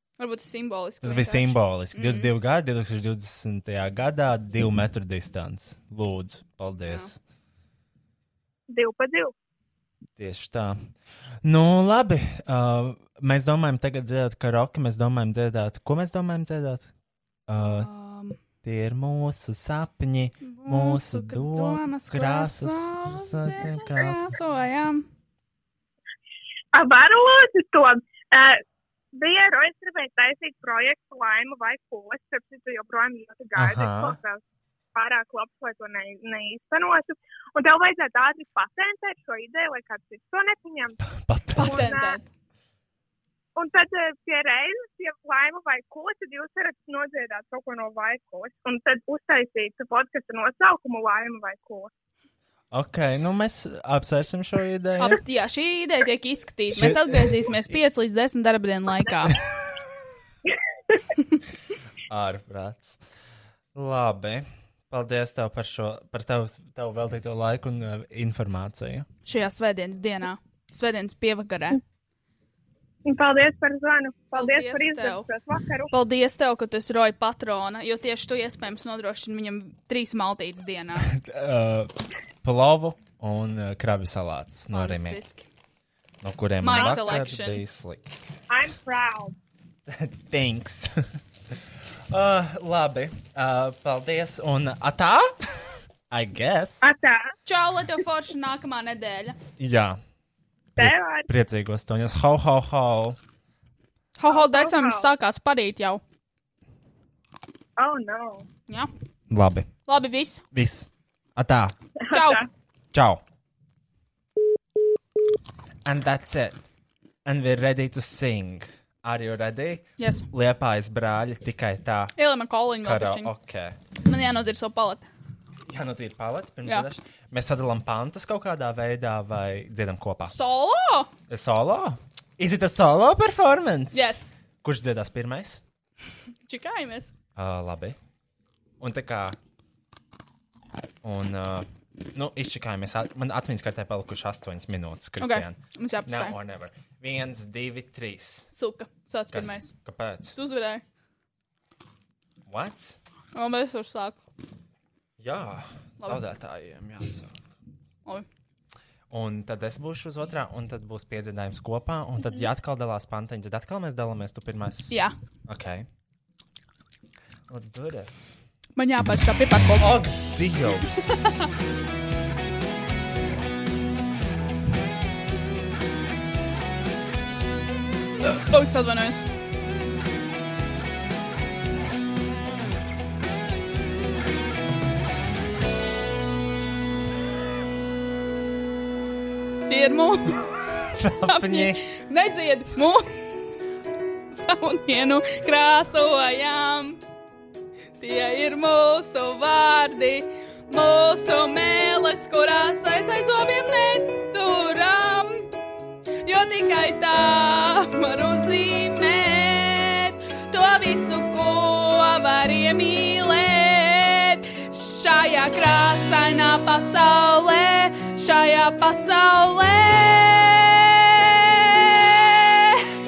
varbūt tas simboliski. Tas bija vienkārši. simboliski. 22 gadi, 2020. gadā, 2 metru distance. Lūdzu, paldies. Jā. Divu pa divu. Tieši tā. Nu, labi. Uh, mēs domājam, tagad dzirdēt karaoke. Mēs domājam, dzirdēt, ko mēs domājam dzirdēt. Uh, Um, tie ir mūsu sapņi, mūsu mūsu kad domas, domas krāsas, krāsās, sasien krāsas. krāsojām. A, Varu lūdzu Ah, to. Uh, bija Rojas gribēja taisīt projektu laima vai kulis, starp citu joprojām ļoti gaida. Aha. kaut kas Pārāk labs, lai to ne, neīstenotu. Un tev vajadzētu ātri patentēt šo ideju, lai kāds cits to nepaņem. Pat Patentēt. Un tad eh, pie reizes, ja laima vai kulis, tad jūs varat nodziedāt kaut ko no vai kulis. Un tad uztaisīt podkastu nosaukumu laima vai kulis. ok, nu mēs apsvērsim šo Ah, ideju. bet Jā, šī ideja tiek izskatīta. Šie- Mēs atgriezīsimies 5 līdz 10 darba dienu laikā. Ārprāts. Labi. Paldies tev par šo, par tavu, tavu veltīto laiku un uh, informāciju. Šajā svētdienas dienā, svētdienas pievakarē. Un paldies par zvanu. Paldies, Paldies paldies par tev. izdevumu vakaru. Paldies tev, ka tu esi roja patrona, jo tieši tu iespējams nodrošini viņam trīs maltītes dienā. T- Uh, Plovu un uh, krabi salāts no rīmiem, Fantastiski. no kuriem My man vakar selection. bija slikti. I'm proud. Thanks. uh, labi. Uh, paldies. Un atā? I guess. Atā, Čau, lai tev forša nākamā nedēļa. Jā. tev ar. Priecīgos toņos. Hau, hau, hau. Ho, ho, decembris sākās parīt jau. Oh, no. Ja? Labi. Labi, viss. Viss. Atā. Čau! Ciao. And that's it. And we're ready to sing. Are you ready? Yes. Liepājas brāļi tikai tā. Ielēma koliņu vēl Karaoke. pišķiņu. Okay. Man jānodir savu paleti. Jā, nu tīri paleti. pirms Jā. dziedāš- Mēs sadalām pantus kaut kādā veidā vai dziedam kopā. Solo! A Solo? Is it a solo performance? Yes. Kurš dziedās pirmais? Čikājamies. Uh, labi. Un tā kā. Un, uh, nu, izčakājamies. At- Man atmiņas kartē palikuši 8 minūtes. Kristiāna. mums jāpaspēj. Now or never. 1, 2, 3. Suka, sāc pirmais. Kāpēc? Tu uzvarēji. What? Un mēs varam sākt. Jā, Labi. zaudētājiem jāsaka. Labi. Un tad es būšu uz otrā, un tad būs piedzīvājums kopā. Un tad, ja atkal dalās pantiņa, tad atkal mēs dalāmies. Tu pirmais. Mhm. Jā. Ok. Let's do this. Man jāpārš tā piepakot. Ak, Dievs! Lūdzu, atvainojos. Tie ir mūsu Sapņi! nedzied mūsu saunienu krāsojām. Tie ir mūsu vārdi, mūsu mēlis, kurās aiz aizobiem neturam. Jo tikai tā var uzzīmēt to visu, ko var iemīlēt. Šajā krāsainā pasaulē, šajā pasaulē.